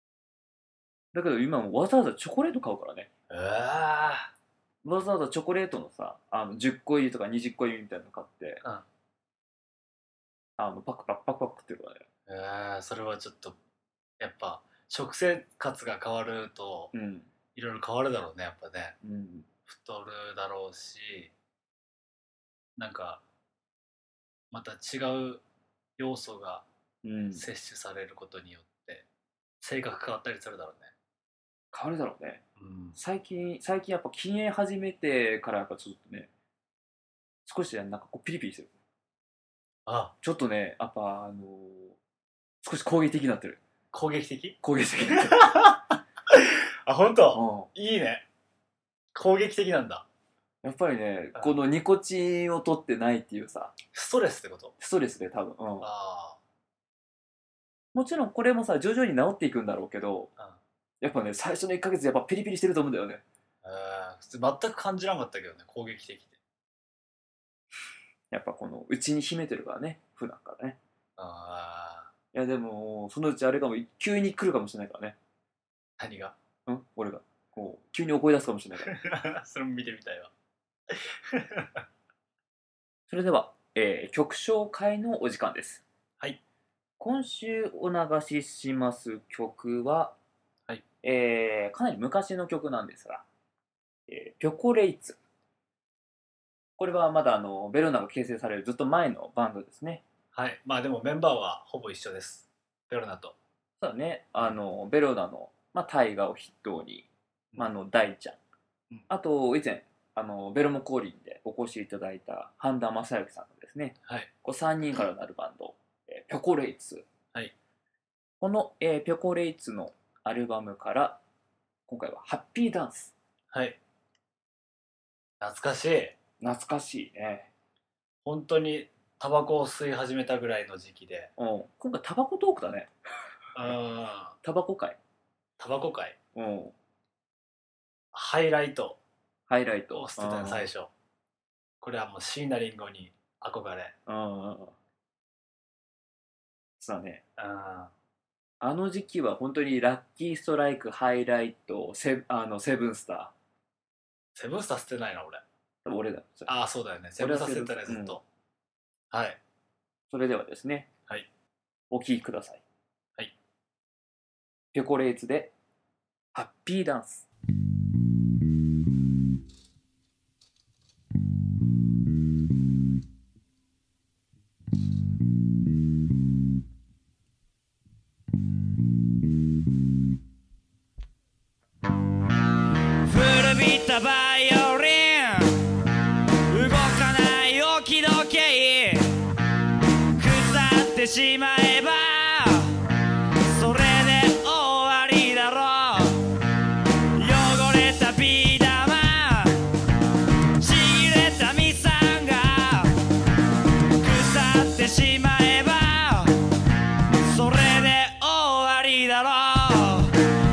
だけど今もわざわざチョコレート買うからねえあわざわざチョコレートのさあの10個入りとか20個入りみたいなの買って、うんあのパクパクパクパクってるからねえーそれはちょっとやっぱ食生活が変わるとうんいろいろ変わるだろうねやっぱねうん太るだろうしなんかまた違う要素がうん摂取されることによって性格変わったりするだろうね変わるだろうねうん最近最近やっぱ禁煙始めてからやっぱちょっとね少しなんかこうピリピリしてるあちょっとねやっぱあのー少し攻撃的になってる攻撃的攻撃的にな ってる、あ本当うんいいね攻撃的なんだやっぱりねうんこのニコチンを取ってないっていうさストレスってことストレスで多分、うん、あもちろんこれもさ徐々に治っていくんだろうけどあやっぱね最初の1ヶ月やっぱピリピリしてると思うんだよねうんえー普通全く感じなかったけどね攻撃的ってやっぱこの内に秘めてるからね普段からねあいやでもそのうちあれかも急に来るかもしれないからねー何がうん俺がこう急に怒り出すかもしれないから それも見てみたいわそれでは、えー曲紹介のお時間ですはい今週お流しします曲は、はいえーかなり昔の曲なんですが、えーピョコレイツこれはまだあのベロナが形成されるずっと前のバンドですねはいまあでもメンバーはほぼ一緒ですベロナとそうだねあのベロナの、まあ、タイガを筆頭に、まあ、あの大ちゃん、うんあと以前あのベロモ降臨でお越しいただいた半田正幸さんのですねはいこう3人からなるバンド、えーピョコレイツ、はいこの、えーピョコレイツのアルバムから今回は「ハッピーダンスはい懐かしい」懐かしいね、本当にタバコを吸い始めたぐらいの時期でうん、今回タバコトークだねうんタバコ会、タバコ界うん、ハイライトハイライトを捨てたうんの最初これはもう椎名林檎に憧れうんうんうんそうだねうんあの時期は本当にラッキーストライク、ハイライト、セあのセブンスタセブンスター捨てないな俺ー、多分俺だ。それああそうだよねセブンスター捨てたねずっと、はいそれではですね、はいお聴きください。はいピョコレーツで、ハッピーダンス。古びたバイオリン動かない置き時計腐ってしまえばそれで終わりだろう汚れたビー玉ちぎれたミサンが腐ってしまえばそれで終わりだろう